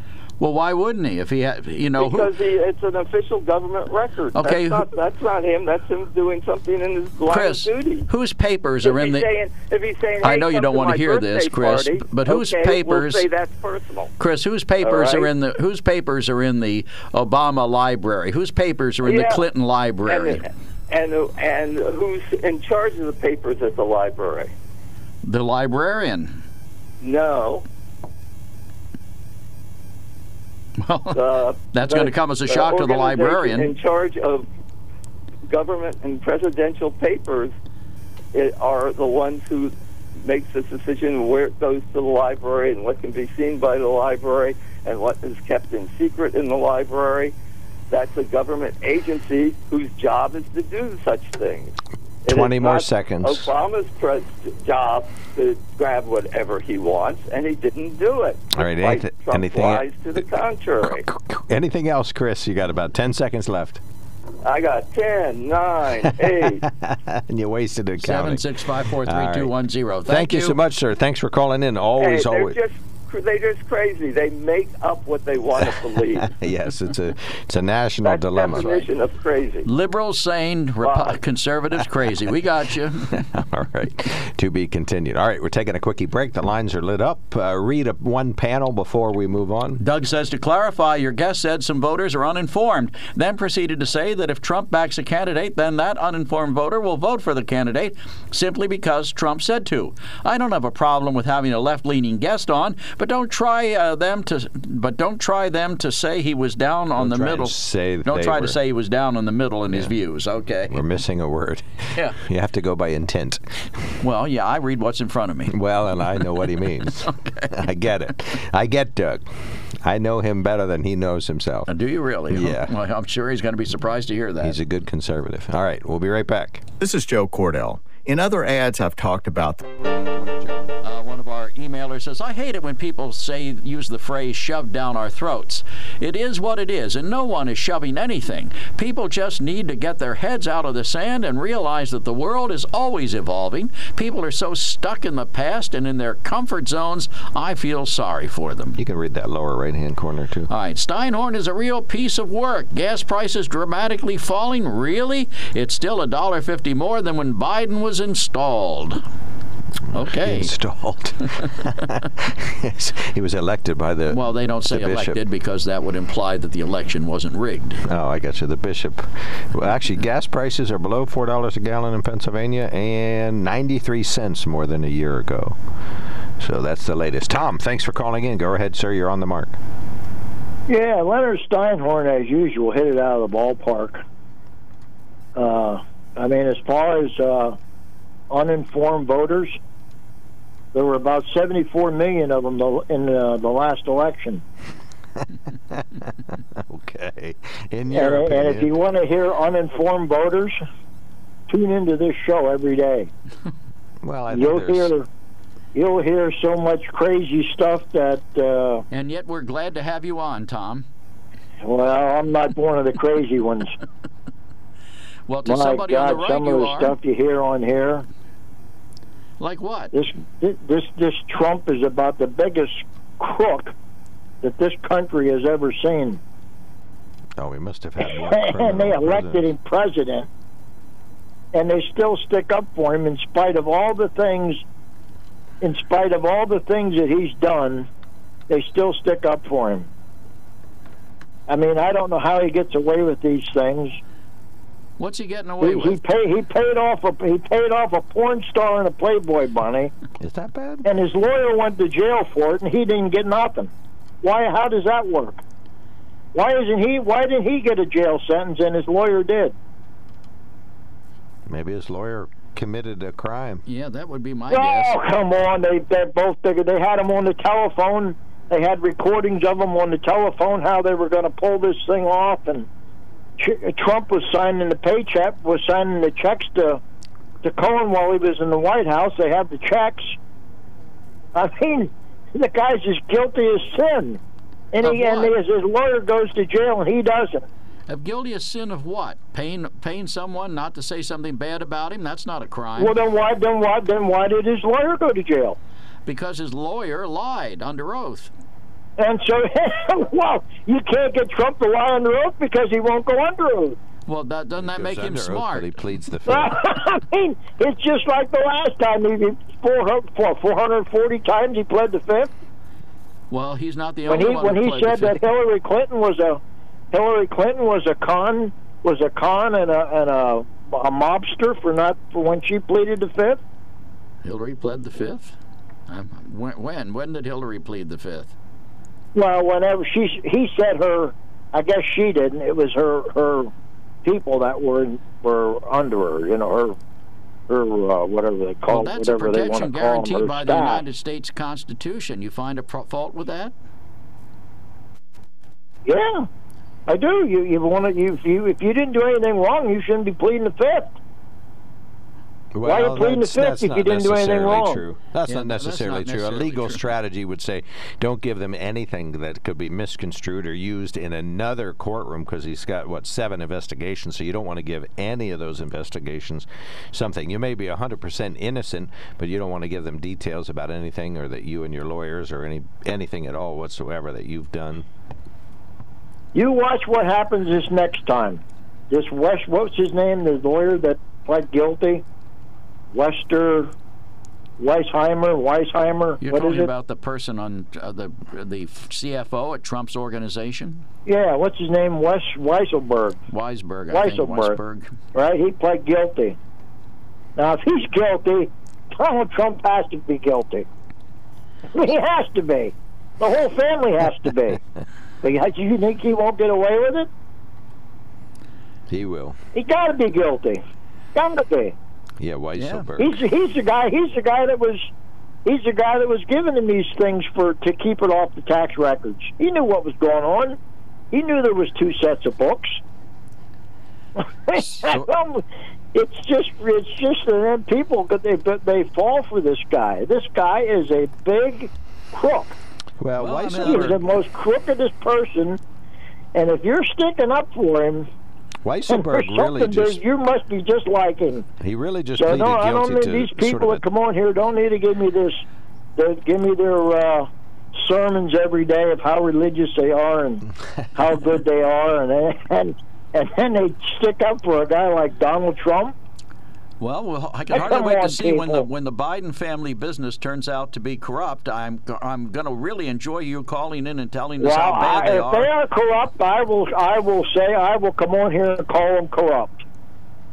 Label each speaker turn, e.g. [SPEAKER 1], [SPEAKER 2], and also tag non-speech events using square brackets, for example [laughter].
[SPEAKER 1] Well, why wouldn't he? If he had, you know,
[SPEAKER 2] because he, it's an official government record.
[SPEAKER 1] Okay,
[SPEAKER 2] that's not, that's not him. That's him doing something in his line
[SPEAKER 1] Chris,
[SPEAKER 2] of duty.
[SPEAKER 1] whose papers
[SPEAKER 2] If
[SPEAKER 1] are in the?
[SPEAKER 2] saying, if he's saying,
[SPEAKER 1] I know you don't
[SPEAKER 2] to
[SPEAKER 1] wanna hear this, Chris,
[SPEAKER 2] party,
[SPEAKER 1] but whose
[SPEAKER 2] okay,
[SPEAKER 1] papers-
[SPEAKER 2] We'll say that's personal.
[SPEAKER 1] Chris, whose papers
[SPEAKER 2] All
[SPEAKER 1] are in the? Whose papers are in the Obama library? Whose papers are in the Clinton library?
[SPEAKER 2] And, and and who's in charge of the papers at the library?
[SPEAKER 1] the librarian.
[SPEAKER 2] No.
[SPEAKER 1] Well,
[SPEAKER 2] The, [laughs]
[SPEAKER 1] uh,
[SPEAKER 2] That's
[SPEAKER 1] gonna come as a shock to the librarian.
[SPEAKER 2] In charge of government and presidential papers it are the ones who makes this decision where it goes to the library and what can be seen by the library and what is kept in secret in the library. That's a government agency whose job is to do such things. It is
[SPEAKER 3] 20 more
[SPEAKER 2] not
[SPEAKER 3] seconds.
[SPEAKER 2] Obama's pres- job to grab whatever he wants, and he didn't do it.
[SPEAKER 3] All right,
[SPEAKER 2] despite
[SPEAKER 3] anything-
[SPEAKER 2] Trump
[SPEAKER 3] anything-
[SPEAKER 2] lies to the contrary. [coughs]
[SPEAKER 3] Anything else, Chris? You got about 10 seconds left.
[SPEAKER 2] I got 10, 9, 8. [laughs]
[SPEAKER 3] and you wasted it
[SPEAKER 1] Seven
[SPEAKER 3] counting.
[SPEAKER 1] six five four three
[SPEAKER 3] All
[SPEAKER 1] two
[SPEAKER 3] right.
[SPEAKER 1] one zero.
[SPEAKER 3] Thank, you. so much, sir. Thanks for calling in. Always,
[SPEAKER 2] hey, they're
[SPEAKER 3] always.
[SPEAKER 2] Just cr- they're just crazy. They make up what they want to [laughs] believe.
[SPEAKER 3] yes, it's a it's a national
[SPEAKER 2] That's
[SPEAKER 3] dilemma.
[SPEAKER 2] definition of crazy.
[SPEAKER 1] Liberals sane, Repu- [laughs] conservatives crazy. We got you. [laughs]
[SPEAKER 3] All right, to be continued. All right, we're taking a quickie break. The lines are lit up. Uh, read a, one panel before we move on.
[SPEAKER 1] Doug says to clarify, your guest said some voters are uninformed, then proceeded to say that if Trump backs a candidate, then that uninformed voter will vote for the candidate simply because Trump said to. I don't have a problem with having a left-leaning guest on, but don't try uh, them to but don't try them to say he was down on the
[SPEAKER 3] try and
[SPEAKER 1] middle.
[SPEAKER 3] say that
[SPEAKER 1] don't
[SPEAKER 3] they
[SPEAKER 1] try
[SPEAKER 3] were-
[SPEAKER 1] to say he was down on the middle in his views. Okay.
[SPEAKER 3] We're missing a word. [laughs]
[SPEAKER 1] Yeah.
[SPEAKER 3] You have to go by intent.
[SPEAKER 1] Well, yeah, I read what's in front of me. [laughs]
[SPEAKER 3] Well, and I know what he means. [laughs] okay. I get it. I get Doug. I know him better than he knows himself.
[SPEAKER 1] Do you really?
[SPEAKER 3] Yeah.
[SPEAKER 1] Well, I'm sure he's going to be surprised to hear that.
[SPEAKER 3] He's a good conservative. All right, we'll be right back.
[SPEAKER 4] This is Joe Cordell. In other ads, I've talked about.
[SPEAKER 1] Uh, one of our emailers says, I hate it when people say, use the phrase shoved down our throats. It is what it is, and no one is shoving anything. People just need to get their heads out of the sand and realize that the world is always evolving. People are so stuck in the past and in their comfort zones, I feel sorry for them.
[SPEAKER 3] You can read that lower right hand corner, too.
[SPEAKER 1] All right, Steinhorn is a real piece of work. Gas prices dramatically falling. Really? It's still a dollar fifty more than when Biden was installed. Okay. [laughs]
[SPEAKER 3] Installed. yes, he was elected by the.
[SPEAKER 1] Well, they don't say
[SPEAKER 3] the bishop.
[SPEAKER 1] elected because that would imply that the election wasn't rigged.
[SPEAKER 3] Oh, I got you. The bishop. Well, actually, gas prices are below four dollars a gallon in Pennsylvania, and ninety-three cents more than a year ago. So that's the latest. Tom, thanks for calling in. Go ahead, sir. You're on the mark.
[SPEAKER 5] Yeah, Leonard Steinhorn, as usual, hit it out of the ballpark. Uh, I mean, as far as uh, uninformed voters, There were about 74 million of them in uh, the last election. [laughs]
[SPEAKER 3] okay. In
[SPEAKER 5] And,
[SPEAKER 3] your
[SPEAKER 5] and
[SPEAKER 3] opinion.
[SPEAKER 5] if you want to hear uninformed voters, tune into this show every day. [laughs]
[SPEAKER 3] well, I
[SPEAKER 5] You'll hear you'll hear so much crazy stuff that uh,
[SPEAKER 1] And yet we're glad to have you on, Tom.
[SPEAKER 5] well, I'm not one of the crazy ones. [laughs]
[SPEAKER 1] Well, to
[SPEAKER 5] My
[SPEAKER 1] somebody on
[SPEAKER 5] God,
[SPEAKER 1] the right,
[SPEAKER 5] some
[SPEAKER 1] you
[SPEAKER 5] of the
[SPEAKER 1] are.
[SPEAKER 5] stuff you hear on here.
[SPEAKER 1] Like what?
[SPEAKER 5] This this this Trump is about the biggest crook that this country has ever seen.
[SPEAKER 3] Oh, we must have had more. [laughs]
[SPEAKER 5] and they elected
[SPEAKER 3] presidents.
[SPEAKER 5] him president, and they still stick up for him in spite of all the things, in spite of all the things that he's done, they still stick up for him. I mean, I don't know how he gets away with these things.
[SPEAKER 1] What's he getting away
[SPEAKER 5] He, he
[SPEAKER 1] with?
[SPEAKER 5] paid he paid off a he paid off a porn star and a Playboy bunny,
[SPEAKER 3] Is that bad?
[SPEAKER 5] and his lawyer went to jail for it, and he didn't get nothing. Why? How does that work? Why isn't he? Why didn't he get a jail sentence and his lawyer did?
[SPEAKER 3] Maybe his lawyer committed a crime.
[SPEAKER 1] Yeah, that would be my
[SPEAKER 5] Oh,
[SPEAKER 1] guess.
[SPEAKER 5] Oh come on! They they both they, they had him on the telephone. They had recordings of him on the telephone how they were going to pull this thing off, and Ch- Trump was signing the paycheck was signing the checks to to Cohen while he was in the White House. They have the checks. I [laughs] mean, the guy's as guilty as sin, and he and his, his lawyer goes to jail and he doesn't.
[SPEAKER 1] Of guilty of sin of what? Paying paying someone not to say something bad about him? That's not a crime.
[SPEAKER 5] Well, then why then why then why did his lawyer go to jail?
[SPEAKER 1] because his lawyer lied under oath.
[SPEAKER 5] And so, [laughs] well, you can't get Trump to lie under oath because he won't go under oath.
[SPEAKER 1] Well, that, doesn't that make him
[SPEAKER 3] under oath,
[SPEAKER 1] smart?
[SPEAKER 3] but he pleads the [laughs] fifth.
[SPEAKER 5] I mean, it's just like the last time he he- four four four hundred forty times he pled the fifth.
[SPEAKER 1] Well, he's not the
[SPEAKER 5] When
[SPEAKER 1] only
[SPEAKER 5] he
[SPEAKER 1] one
[SPEAKER 5] when he
[SPEAKER 1] pled the
[SPEAKER 5] said that. Hillary Clinton was a Hillary Clinton was a con was a con and a and a, a mobster for not for when she pleaded the fifth.
[SPEAKER 1] Hillary pled the fifth. Um, when, when when did Hillary plead the fifth?
[SPEAKER 5] Well, whenever she he said her, I guess she didn't. It was her her people that were were under her. You know her her uh, whatever they call it,
[SPEAKER 1] that's a
[SPEAKER 5] whatever they want
[SPEAKER 1] protection
[SPEAKER 5] to call
[SPEAKER 1] guaranteed by the. United States Constitution. You find a pro- fault with that?
[SPEAKER 5] Yeah, I do. You you want to you you if you didn't do anything wrong, you shouldn't be pleading the fifth. Why are you
[SPEAKER 3] Well,
[SPEAKER 5] pleading the
[SPEAKER 3] that's,
[SPEAKER 5] fifth if you didn't do anything wrong?
[SPEAKER 3] True. That's
[SPEAKER 1] Yeah,
[SPEAKER 3] not
[SPEAKER 1] that's not
[SPEAKER 3] necessarily true.
[SPEAKER 1] necessarily
[SPEAKER 3] a legal
[SPEAKER 1] true.
[SPEAKER 3] strategy would say, don't give them anything that could be misconstrued or used in another courtroom because he's got what seven investigations. So you don't want to give any of those investigations something. You may be 100% innocent, but you don't want to give them details about anything or that you and your lawyers or any anything at all whatsoever that you've done.
[SPEAKER 5] You watch what happens this next time. This West, what's his name? The lawyer that pled guilty, Wester Weisheimer. Weisheimer.
[SPEAKER 1] You're
[SPEAKER 5] what is
[SPEAKER 1] talking
[SPEAKER 5] it?
[SPEAKER 1] about the person on uh, the the CFO at Trump's organization,
[SPEAKER 5] Yeah, what's his name? Wes Weisselberg.
[SPEAKER 1] Weisberg. I think Weisberg.
[SPEAKER 5] Right? He pled guilty. Now, if he's guilty, Donald Trump has to be guilty. He has to be. The whole family has to be. [laughs] Because you think he won't get away with it?
[SPEAKER 3] He will.
[SPEAKER 5] He got to be guilty. Got to be.
[SPEAKER 3] Yeah, Weisselberg.
[SPEAKER 5] He's he's the guy. He's the guy that was. He's the guy that was giving him these things for to keep it off the tax records. He knew what was going on. He knew there was two sets of books. [laughs] it's just it's just that them people they they fall for this guy. This guy is a big crook.
[SPEAKER 3] Well,
[SPEAKER 1] Well, I mean,
[SPEAKER 5] He is the most crookedest person. And if you're sticking up for him, [laughs] there's
[SPEAKER 3] really just
[SPEAKER 5] you must be just like him.
[SPEAKER 3] he really just
[SPEAKER 5] So
[SPEAKER 3] pleaded
[SPEAKER 5] no, I don't
[SPEAKER 3] guilty
[SPEAKER 5] need
[SPEAKER 3] to
[SPEAKER 5] these people
[SPEAKER 3] sort of a
[SPEAKER 5] that come on here don't need to give me this, they give me their uh, sermons every day of how religious they are and [laughs] how good they are, and and and then they stick up for a guy like Donald Trump.
[SPEAKER 1] Well, well, I can hardly wait to see when the when the Biden family business turns out to be corrupt. I'm I'm going to really enjoy you calling in and telling us how bad
[SPEAKER 5] I,
[SPEAKER 1] they
[SPEAKER 5] if
[SPEAKER 1] are.
[SPEAKER 5] they are corrupt, I will I will say I will come on here and call them corrupt.